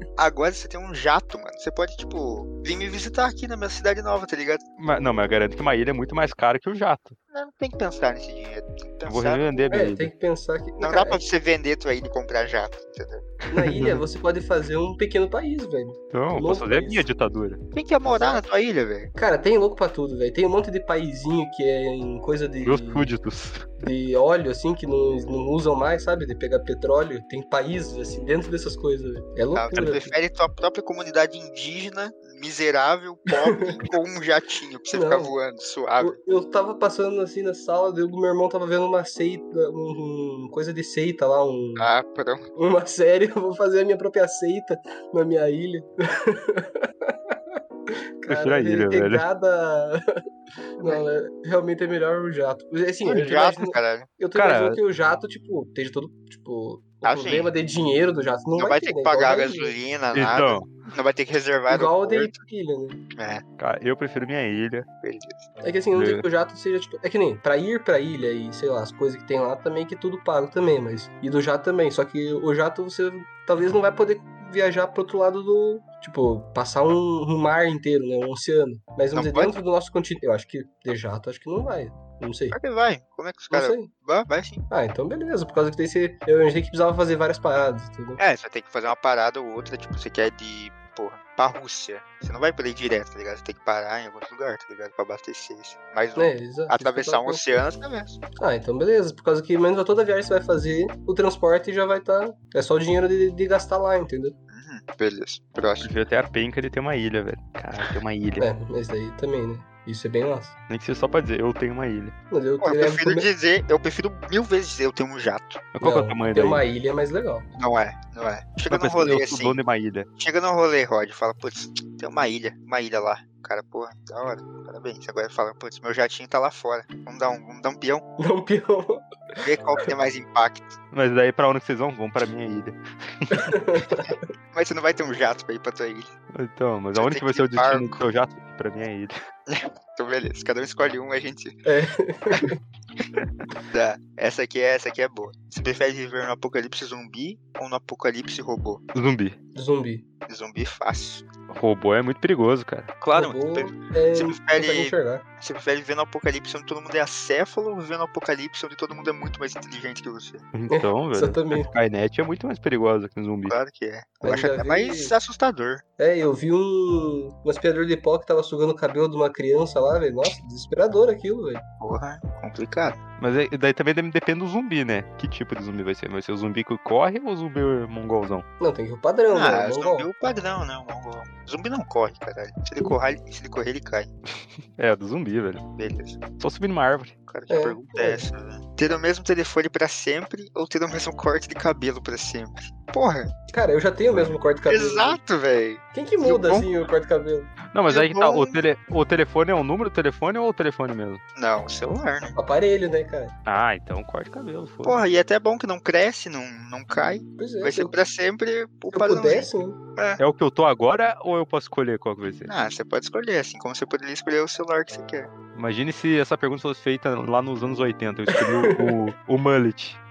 Agora você tem um jato, mano. Você pode, tipo, vir me visitar aqui na minha cidade nova, tá ligado? Mas- não, mas eu garanto que uma ilha é muito mais cara que o jato. Não, não tem que pensar nesse dinheiro. Tem que Eu vou pensar. revender minha É, ilha. tem que pensar que. Não dá cara, é pra você vender tua ilha e comprar jato, entendeu? Na ilha você pode fazer um pequeno país, velho. Então, eu louco posso fazer a isso. minha ditadura. Quem quer morar na tua ilha, velho? Cara, tem louco pra tudo, velho. Tem um monte de paizinho que é em coisa de, Meus súditos. de óleo, assim, que não, não usam mais, sabe? De pegar petróleo. Tem países, assim, dentro dessas coisas, velho. É Tá, você loucura. prefere tua própria comunidade indígena, miserável, pobre, com um jatinho pra você Não. ficar voando suave. Eu, eu tava passando assim na sala, daí o meu irmão tava vendo uma seita, um, um- coisa de seita lá, um, Ah, pronto. uma série. Eu vou fazer a minha própria seita na minha ilha. Prefiro a ilha, velho. pegada... Não, é- realmente é melhor o jato. Assim, eu, tô Um jato, imaginando- caralho. eu tô Cara- imaginando que o jato, tipo, esteja todo, tipo, O Ah, sim. problema de dinheiro do jato não, Não vai ter que né? pagar a Igual da ilha. gasolina, nada. Então, Não vai ter que reservar Igual o aeroporto. de ilha, né? cara, eu prefiro minha ilha. Beleza. É que assim, eu não digo É. que o jato seja tipo. É que nem pra ir pra ilha e sei lá, as coisas que tem lá também, que é tudo pago também, mas. E do jato também. Só que o jato você talvez não vai poder viajar pro outro lado do. Tipo, passar um, um mar inteiro, né? Um oceano. Mas Não vamos dizer, pode? dentro do nosso continente. Eu acho que de jato, acho que não vai. Não sei. Claro que vai. Como é que os Não caras. sei. Vai, vai sim. Ah, então beleza. Por causa que daí você. Eu imaginei que precisava fazer várias paradas, entendeu? É, você vai ter que fazer uma parada ou outra. Tipo, você quer de. Porra, pra Rússia. Você não vai poder ir direto, tá ligado? Você tem que parar em algum lugar, tá ligado? Pra abastecer. Mas É, exato. Então, atravessar um Então, oceano, atravessa. Ah, então beleza. Por causa que menos a toda viagem que você vai fazer, o transporte já vai estar. É só o dinheiro de, de gastar lá, entendeu? Uhum, beleza. Próximo. Prefiro até a penca de ter uma ilha, velho. Cara, ter uma ilha. É, mas daí também, né? Isso é bem massa. Nem que seja só pra dizer, eu tenho uma ilha. Mas eu Pô, eu queria prefiro comer- dizer, eu prefiro mil vezes dizer eu tenho um jato. Mas qual que é o Não, tamanho ter da ilha? uma ilha é mais legal. Não é, não é. Chega Uma num pessoa, rolê eu sou assim. dono de uma ilha. Chega num rolê, Rod, fala, putz, tem uma ilha, uma ilha lá. O Cara, porra, da hora, parabéns. Agora fala, putz, meu jatinho tá lá fora. Vamos dar um, vamos dar um peão, Não pior. ver qual que tem mais impacto. Mas daí pra onde que vocês vão? Vão pra minha ilha. Mas você não vai ter um jato pra ir pra tua ilha. Então, mas Você aonde tem que vai que ser o ir de barco. destino do seu jato? Pra minha ilha. Então beleza, cada um escolhe um e a gente. É. tá, essa aqui é, essa aqui é boa. Você prefere viver no apocalipse zumbi ou no apocalipse robô? Zumbi. Zumbi. Zumbi fácil. Robô é muito perigoso, cara. Claro, Robô, mano. é, você não prefere- consegue enxergar. Você prefere viver no apocalipse onde todo mundo é acéfalo ou viver no apocalipse onde todo mundo é muito mais inteligente que você? Então, velho. Exatamente. Skynet é muito mais perigosa que um zumbi. Claro que é. Eu Mas acho ainda até vi- mais assustador. É, eu vi um, um aspirador de pó que tava sugando o cabelo de uma criança lá, velho. Nossa, desesperador aquilo, velho. Porra, é complicado. Mas aí- daí também de- depende do zumbi, né? Que tipo de zumbi vai ser? Vai ser o zumbi que corre ou o zumbi mongolzão? Não, tem que ir o padrão, ah, né? zumbi é Mongol. o padrão, né? O mongol. Zumbi não corre, caralho. Se ele correr, ele- se ele, correr, ele cai. É, do zumbi, velho. Beleza. Só subir numa árvore. Cara, que É, pergunta é. é essa, velho? Ter o mesmo telefone pra sempre ou ter o mesmo corte de cabelo pra sempre? Porra, Cara, eu já tenho o mesmo corte de cabelo. exato, velho. Quem que muda, Bom. assim, o corte de cabelo? Não, mas Eu aí que tá. vou- O, tele- o telefone é o número do telefone ou o telefone mesmo? Não, celular, né? Aparelho, né, cara? Ah, então corte cabelo, foda. Porra, e é até bom que não cresce, não, não cai. Pois é, Vai se ser eu, pra um sempre o se eu padrão. pudesse, né? É o que eu tô agora ou eu posso escolher qual que vai ser? Ah, você pode escolher, assim como você poderia escolher o celular que você quer. Imagine se essa pergunta fosse feita lá nos anos 80. Eu escolhi o, o, o mullet.